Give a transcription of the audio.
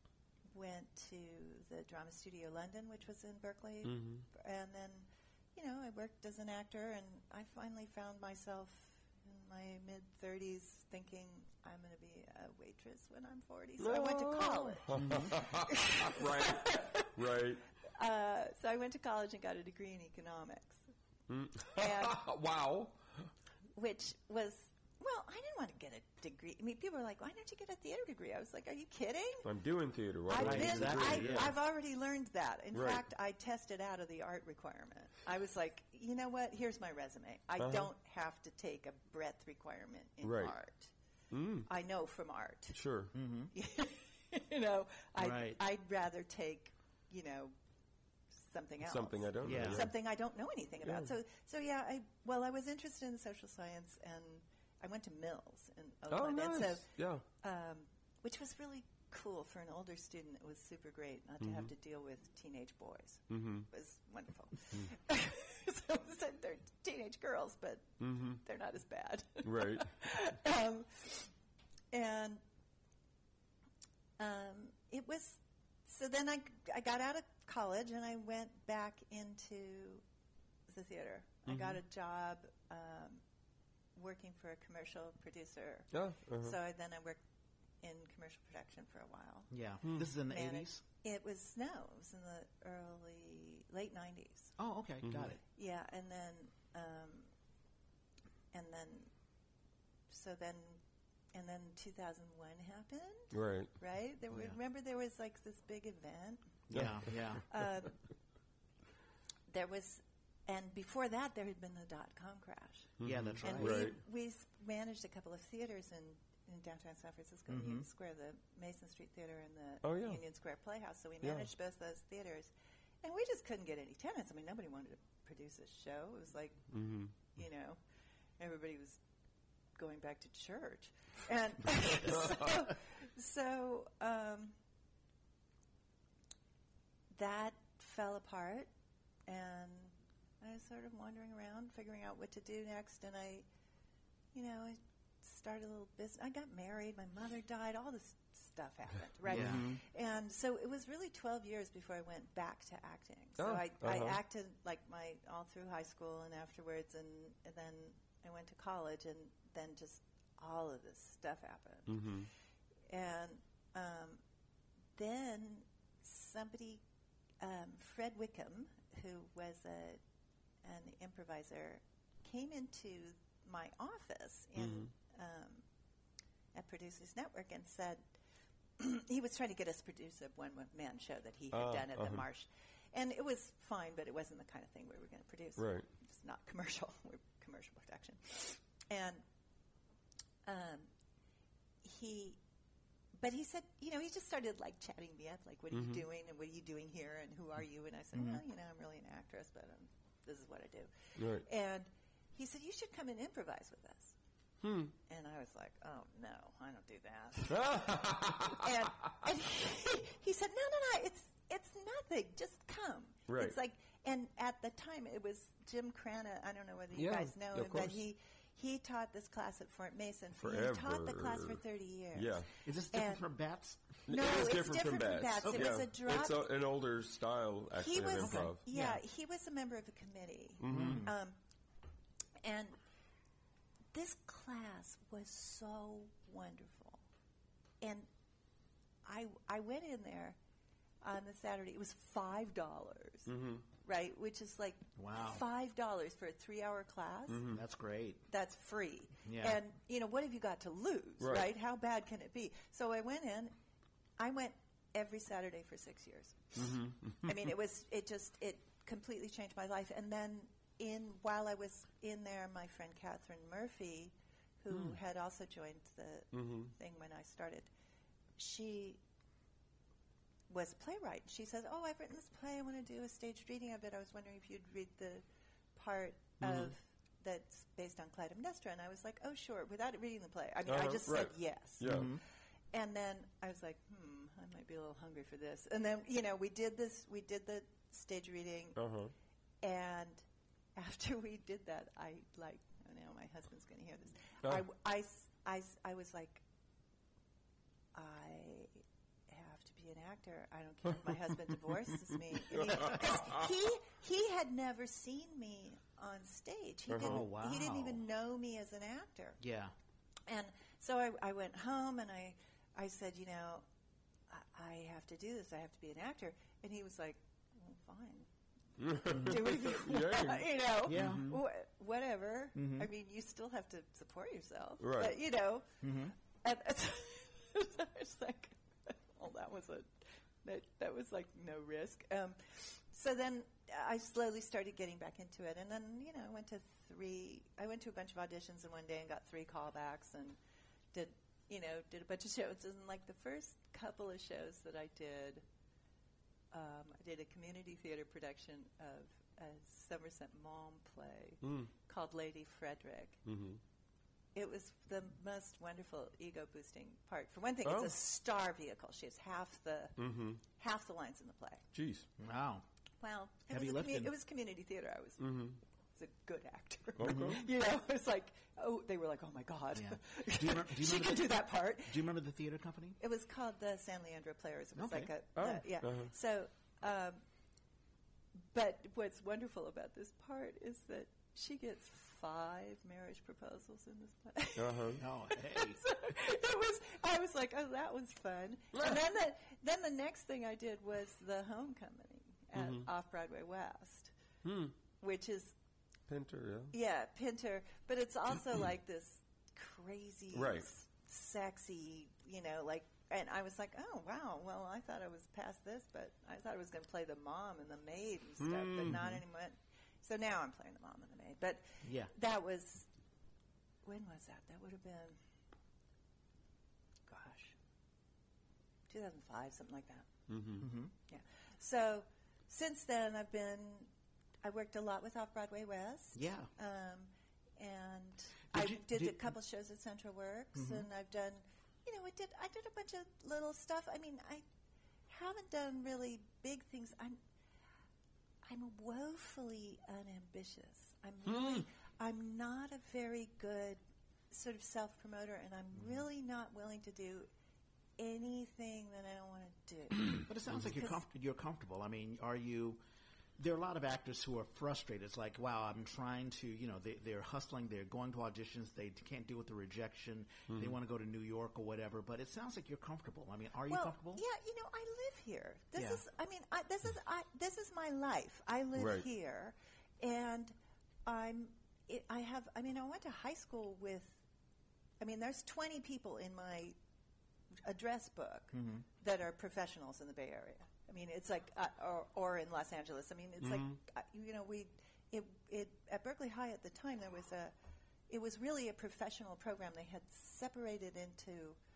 went to the Drama Studio London, which was in Berkeley, and then you know I worked as an actor, and I finally found myself in my mid thirties thinking I'm going to be a waitress when I'm forty. So I went to college. Um. right, right. Uh, so I went to college and got a degree in economics. And wow. which was well, I didn't want to get a degree. I mean, people were like, "Why don't you get a theater degree?" I was like, "Are you kidding?" I'm doing theater. Right? I've Right, been, exactly, I, Mm. yeah. I've already learned that. In Right. fact, I tested out of the art requirement. I was like, you know what? Here's my resume. I don't have to take a breadth requirement in Uh-huh. Right. Hmm. art. I know from art. sure. Mm. you know, I Right. I'd rather take, you know, something else. Something I don't Yeah. know. something I don't know anything about. So, so yeah, I well, I was interested in social science, and I went to Mills in Oh, Oakland, nice. and yeah. so, um, which was really cool for an older student. It was super great not to have to deal with teenage boys. It was wonderful. so, so they're teenage girls, but they're not as bad Right. um, and um, it was so then I, I got out of college and I went back into the theater. I got a job um, working for a commercial producer. Yeah. uh-huh. Mm-hmm. So I, then I worked in commercial production for a while. Yeah. Hmm. This is in the And it- eighties. It was no, it was in the early late nineties. Oh, okay. Mm-hmm. Got it. Yeah, and then, um, and then, so then, and then 2001 happened, Right. right? There, Oh, Yeah. Remember, there was like this big event. Yeah. Yeah. Um, there was, and before that, there had been the dot com crash, Yeah. That's right. and Mm-hmm. Right. we we s- managed a couple of theaters in. In downtown San Francisco, Union Square, the Mason Street Theater and the Mm-hmm. Oh, yeah. Union Square Playhouse. So we Yeah. managed both those theaters, and we just couldn't get any tenants. I mean, nobody wanted to produce a show. It was like Mm-hmm. you know, everybody was going back to church. And so, so um, that fell apart, and I was sort of wandering around, figuring out what to do next. And I, you know, I started a little business. I got married, my mother died, all this stuff happened, right? Yeah. Mhm. And so it was really 12 years before I went back to acting. So Oh, I, uh-huh. I acted like my all through high school and afterwards, and, and then I went to college, and then just all of this stuff happened. Mm-hmm. And um, then somebody, um, Fred Wickham, who was a an improviser, came into my office in Mm-hmm. um, at Producers Network and said he was trying to get us to produce a one man show that he had Ah, done at uh-huh. the Marsh, and it was fine, but it wasn't the kind of thing we were going to produce. Right. It's not commercial. We're commercial production, and um, he but he said, you know, he just started like chatting me up, like, what are you doing and what are you doing here and who are you? And I said, well, you know, I'm really an actress, but um, this is what I do. Right. And he said, you should come and improvise with us. Hmm. And I was like, oh no, I don't do that. and and he, he said, no, no, no, it's it's nothing. Just come. Right. It's like, and at the time it was Jim Crana. I don't know whether you Yeah, guys know of him, but course. he he taught this class at Fort Mason. He taught Forever. the class for thirty years. Yeah. Is this different and- from bats? No, it is it's different, from different from Bats. Bats. It yeah. was a drop- It's a, an older style, actually, he was of improv. Yeah, Yeah. he was a member of a committee, um, and this class was so wonderful. And I I went in there on the Saturday. It was five dollars, right? Which is like Wow. five dollars for a three hour class Hmm. That's great. that's free. Yeah. And you know, what have you got to lose, Right. right. How bad can it be? So I went in. I went every Saturday for six years. I mean, it was it just it completely changed my life. And then in while I was in there, my friend Catherine Murphy, who had also joined the thing when I started, she was a playwright. She says, "Oh, I've written this play. I want to do a staged reading of it. I was wondering if you'd read the part Mm-hmm. of." That's based on Clytemnestra, and I was like, "Oh, sure." Without reading the play, I mean, I Uh-huh, just said right. yes. Yeah. And then I was like, hmm, I might be a little hungry for this. And then, you know, we did this, we did the stage reading. Uh-huh. And after we did that, I like, oh no, my husband's going to hear this. Oh. I w I s I s I was like, I have to be an actor. I don't care if my husband divorces me. Because he, he had never seen me on stage. He, didn't, Oh, he didn't wow. even know me as an actor. Yeah. And so I, I went home and I, I said, you know, I, I have to do this. I have to be an actor. And he was like, well, fine. do what you, Yeah. want," you know, Yeah. Mhm. wh- whatever. I mean, you still have to support yourself, Right. but, you know. And, and so I was like, well, that was a that, that was like no risk. Um, so then I slowly started getting back into it, and then you know I went to three. I went to a bunch of auditions in one day and got three callbacks, and did you know did a bunch of shows. And like the first couple of shows that I did, um, I did a community theater production of a Somerset Maugham play called Lady Frederick. It was the most wonderful ego boosting part. For one thing, Oh. it's a star vehicle. She has half the Mm-hmm. half the lines in the play. Jeez. Wow. Well, it Heavy was, a commu- lifting. it was community theater. I was, Mm-hmm. was a good actor. Okay. you know, it's like, oh, they were like, oh my god, Yeah. Do you remem- do you she remember could the- do that part. Do you remember the theater company? It was called the San Leandro Players. It was Okay. like a Oh, the- yeah. uh-huh. So, um, but what's wonderful about this part is that she gets five marriage proposals in this play. Uh-huh. Oh, hey. it was. I was like, oh, that was fun. And then the then the next thing I did was the homecoming at Off Broadway West, which is Pinter, yeah. yeah, Pinter, but it's also like this crazy, Right. s- sexy, you know, like. And I was like, oh wow, well I thought I was past this, but I thought I was going to play the mom and the maid and stuff, but not anymore. So now I'm playing the mom and the maid, but Yeah. that was when was that? That would have been, gosh, 2005, something like that. Yeah. So since then, I've been. I worked a lot with Off Broadway West. Yeah. Um, and Did I you- did, a did- Mm-hmm. couple shows at Central Works, and I've done. You know, I did. I did a bunch of little stuff. I mean, I haven't done really big things. I'm. I'm woefully unambitious. I'm Hmm. really. I'm not a very good sort of self promoter, and Mm-hmm. I'm really not willing to do anything that I don't want to do. But it sounds like you're, Because- comf- you're comfortable. I mean, are you? There are a lot of actors who are frustrated. It's like, wow, I'm trying to, you know, they, they're hustling, they're going to auditions, they can't deal with the rejection, they want to go to New York or whatever. But it sounds like you're comfortable. I mean, are you well, comfortable? Yeah, you know, I live here. This Yeah. is, I mean, I, this is, I, this is my life. I live Right. here, and I'm, it, I have, I mean, I went to high school with, I mean, there's 20 people in my address book Mm-hmm. that are professionals in the Bay Area. I mean, it's like, uh, or, or in Los Angeles. I mean, it's Mm-hmm. like, uh, you know, we, it, it, at Berkeley High at the time, there was a, it was really a professional program. They had separated into